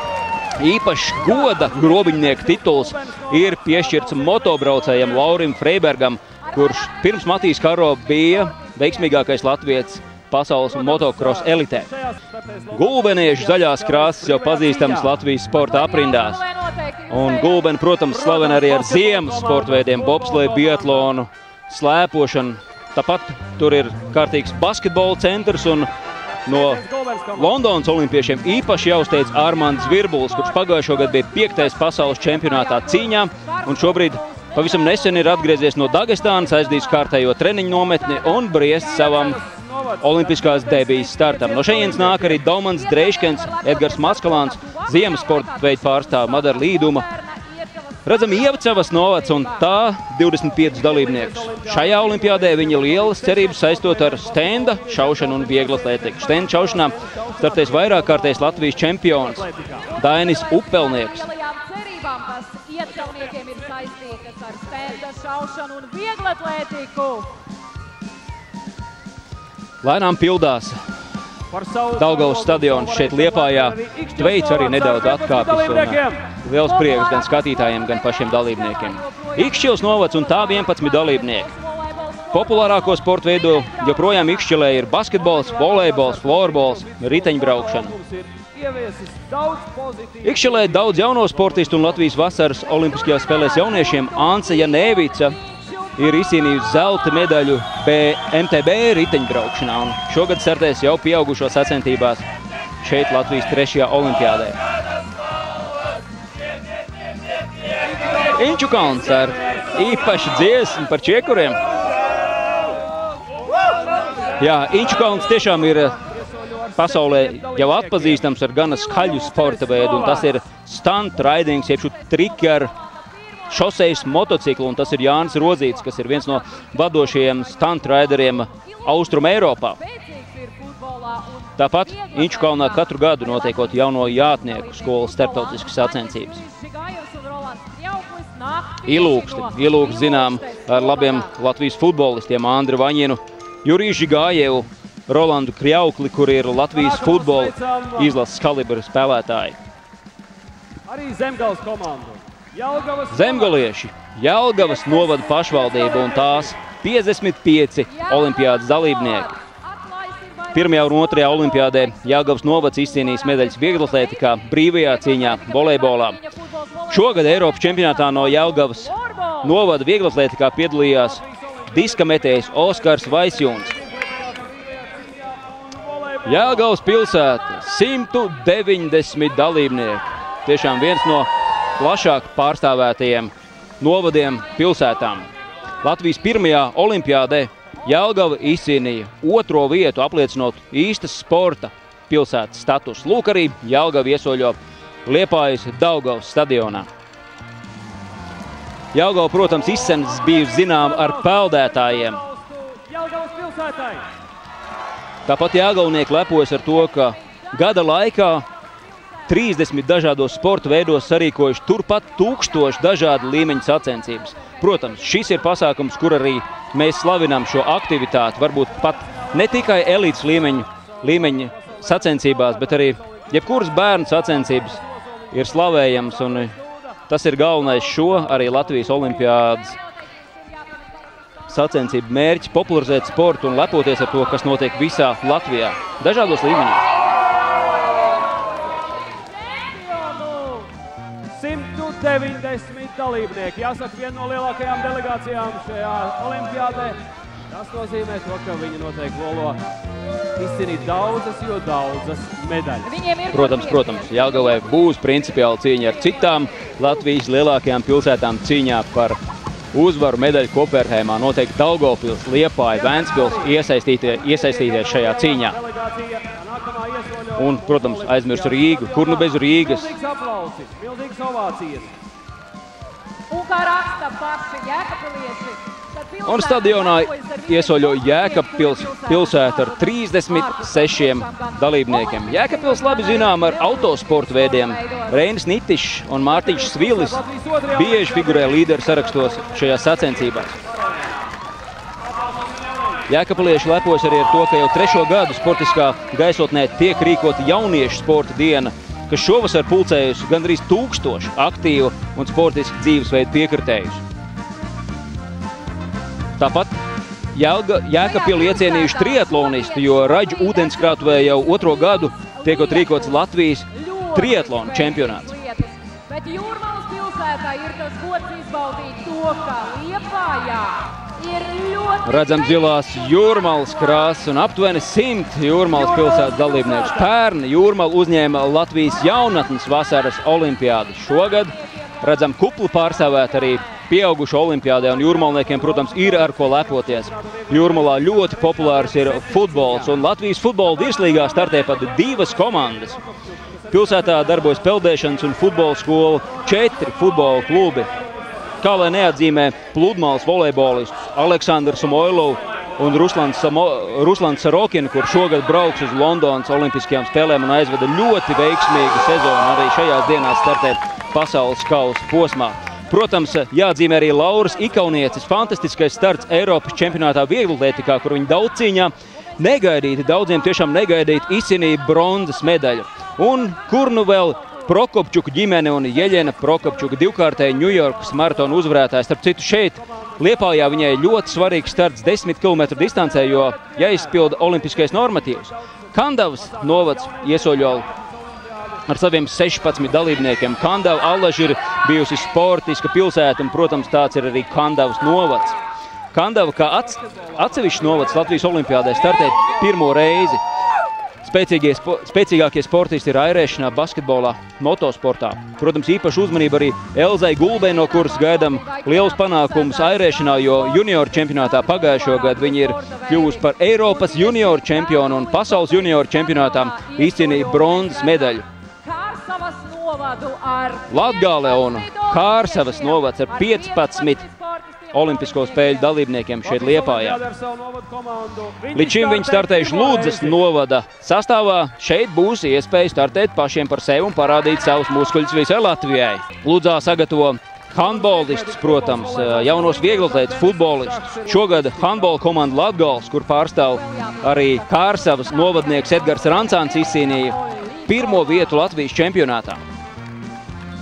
Īpašs goda grobiņnieka tituls ir piešķirts motobraucējam Laurim Freibergam, kurš pirms Matīs Karo bija veiksmīgākais latvietis pasaules motocross elitē. Gulbeniešu zaļās krāsas jau pazīstams Latvijas sporta aprindās. Un Gulbeni, protams, slavena arī ar ziemas sporta veidiem - bobsleju, biatlonu, slēpošanu. Tāpat tur ir kārtīgs basketbola centrs un no Londonas olimpiešiem īpaši jāuzteic Armands Virbuls, kurš pagājušo gadu bija piektais pasaules čempionātā cīņā un šobrīd pavisam nesen ir atgriezies no Dagestānas, aizdījis kārtējo treniņu nometni un briest savam Olimpiskās debijas startam. No šejienes nāk arī Domans Dreiškens, Edgars Maskalāns, ziemas sporta veidu pārstāv Madara Līduma. Redzam Ievcevas novads un tā 25 dalībniekus. Šajā olimpiādē viņa lielas cerības saistot ar stenda šaušanu un vieglu atlētiku. Stenda šaušanā startēs vairāk kārtējs Latvijas čempions Dainis Upelnieks. iecauniekiem ir saistītas ar stenda šaušanu un vieglu atlētiku. Lēnām pildās Daugavas stadions šeit Liepājā. Tveids arī nedaudz atkāpjas. Un, uh, liels prieks gan skatītājiem, gan pašiem dalībniekiem. Ikšķils novads un tā 11 dalībnieki. Populārāko sporta veidu joprojām Ikšķilē ir basketbols, volejbols, florbols, riteņbraukšana. Ikšķilē daudz jauno sportistu un Latvijas vasaras olimpiskajās spēlēs jauniešiem Anse Janēvica ir izcīnījusi zelta medaļu MTB riteņbraukšanā. Un šogad startēs jau pieaugušo sacensībās šeit Latvijas trešajā olimpiādē. Inču kalns ar īpašu dziesmu par čiekuriem. Jā, Inču kalns tiešām ir pasaulē jau atpazīstams ar gana skaļu sporta veidu, un tas ir stunt ridings, jeb šo triki ar šosejas motociklu, un tas ir Jānis Rodzīts, kas ir viens no vadošajiem stunt rideriem Austrum Eiropā. Tāpat Inčukalnā katru gadu notiekot jauno jātnieku skolas starptautiskas sacensības. Ilūksti, ilūksti zinām ar labiem Latvijas futbolistiem Andri Vaņinu, Jurīši Gājevu, Rolandu Kļaukli, kur ir Latvijas futbola izlases kalibra spēlētāji. Arī Zemgals komandu. Jelgavas Zemgalieši, Jelgavas novada pašvaldība un tās 55 olimpiādas dalībnieki. Pirmajā un otrajā olimpiādē Jāgauts novads izcīnījis medaļas vieglatlētikā, brīvajā cīņā, volejbolā. Šogad Eiropas čempionātā no Jāgauts novada vieglatlētikā piedalījās diska metējs Oskars Vaisjūns. Jāgauts pilsēta 190 dalībnieki. Tiešām viens no plašāk pārstāvētajiem novadiem pilsētām. Latvijas pirmajā olimpiādē Jelgava izcīnīja otro vietu, apliecinot īstas sporta pilsētas status. Lūk, arī Jelgava iesoļo Liepājas Daugavas stadionā. Jelgava, protams, izsens bijusi zinām ar peldētājiem. Tāpat Jāgaunieki lepojas ar to, ka gada laikā 30 dažādos sporta veidos sarīkojuši turpat tūkstoši dažādu līmeņu sacensības. Protams, šis ir pasākums, kur arī mēs slavinām šo aktivitāti. Varbūt pat ne tikai elites līmeņa, līmeņa sacensībās, bet arī jebkuras bērnu sacensības ir slavējams. Tas ir galvenais šo arī Latvijas Olimpiādas sacensību mērķis - popularizēt sportu un lepoties ar to, kas notiek visā Latvijā, dažādos līmeņos. 90 dalībnieki. Jāsaka, viena no lielākajām delegācijām šajā olimpiādē. Tas nozīmē to, ka viņi noteikti lolo izcīnīt daudzas, jo daudzas medaļas. Protams, protams, Jāgavai būs principiāla cīņa ar citām Latvijas lielākajām pilsētām cīņā par uzvaru medaļu Koperheimā. Noteikti Daugavpils, Liepāja, Vēnspils iesaistītie, iesaistīties šajā cīņā. Delegācija, nākamā iesoļo. Un, protams, aizmirst Rīgu. Kur nu bez Rīgas? Milzīgs ovācijas. Kā raksta paši jēkapilieši, pilsēta Un stadionā iesoļo Jēkabpils pilsētu ar 36 dalībniekiem. Jēkabpils labi zinām ar autosportu veidiem. Reinis Nitišs un Mārtiņš Svilis bieži figurē līderu sarakstos šajās sacensībās. Jēkabpilieši lepojas arī ar to, ka jau trešo gadu sportiskā gaisotnē tiek rīkota jauniešu sporta diena, kas šovasar pulcējusi gandrīz tūkstošu aktīvu un sportisku dzīvesveidu piekritējus. Tāpat Jēkabpili iecienījuši triatlonisti, jo Raģu ūdenskrātuvē jau otro gadu tiekot rīkots Latvijas triatlona čempionāts. Bet Jūrmālas pilsētā ir tas gods izbaudīt to, ka Liepājā. Redzam zilās jūrmālas krāsas un aptuveni simt jūrmālas pilsētas dalībniekus. Pērn jūrmāla uzņēma Latvijas jaunatnes vasaras olimpiādi. Šogad redzam kuplu pārstāvēt arī pieaugušu olimpiādē un jūrmalniekiem, protams, ir ar ko lepoties. Jūrmalā ļoti populārs ir futbols un Latvijas futbola virslīgā startē pat divas komandas. Pilsētā darbojas peldēšanas un futbola skola, četri futbola klubi. Kā lai neatzīmē pludmales volejbolistus Aleksandru Samoilovu un Ruslans, Samo, Ruslans Sarokinu, kurš šogad brauks uz Londonas Olimpiskajām spēlēm un aizveda ļoti veiksmīgu sezonu. Arī šajās dienās startē pasaules kausa posmā. Protams, jāatzīmē arī Lauras Ikaunieces fantastiskais starts Eiropas čempionātā vieglatlētikā, kur viņa daudz cīņā negaidīti, daudziem tiešām negaidīti izcīnīja bronzas medaļu. Un kur nu vēl Prokopčuka ģimene un Jeļena Prokopčuka divkārtēja Ņujorkas maratona uzvarētājs. Starp citu, šeit Liepājā viņai ļoti svarīgs starts 10 km distancē, jo jāizpilda olimpiskais normatīvs. Kandavas novads iesoļo ar saviem 16 dalībniekiem. Kandava Allaž ir bijusi sportiska pilsēta, un, protams, tāds ir arī Kandavas novads. Kandava kā ats, atsevišķs novads Latvijas Olimpiādē startē pirmo reizi. Spo, spēcīgākie sportisti ir airēšanā, basketbolā, motosportā. Protams, īpaši uzmanība arī Elzai Gulbei, no kuras gaidām liels panākums airēšanā, jo junioru čempionātā pagājušo gadu viņi ir kļuvusi par Eiropas junioru čempionu un pasaules junioru čempionātā izcīnīja bronzas medaļu. Latgale un Kārsavas novads ar 15 Olimpisko spēļu dalībniekiem šeit Liepājā. Līdz šim viņi startējuši Lūdzes novada sastāvā. Šeit būs iespēja startēt pašiem par sevi un parādīt savus muskuļus visai Latvijai. Lūdzā sagatavo handbolistus, protams, jaunos vieglatlētus, futbolistus. Šogad handbola komanda Latgals, kur pārstāv arī Kārsavas novadnieks Edgars Rancāns izcīnīja pirmo vietu Latvijas čempionātā.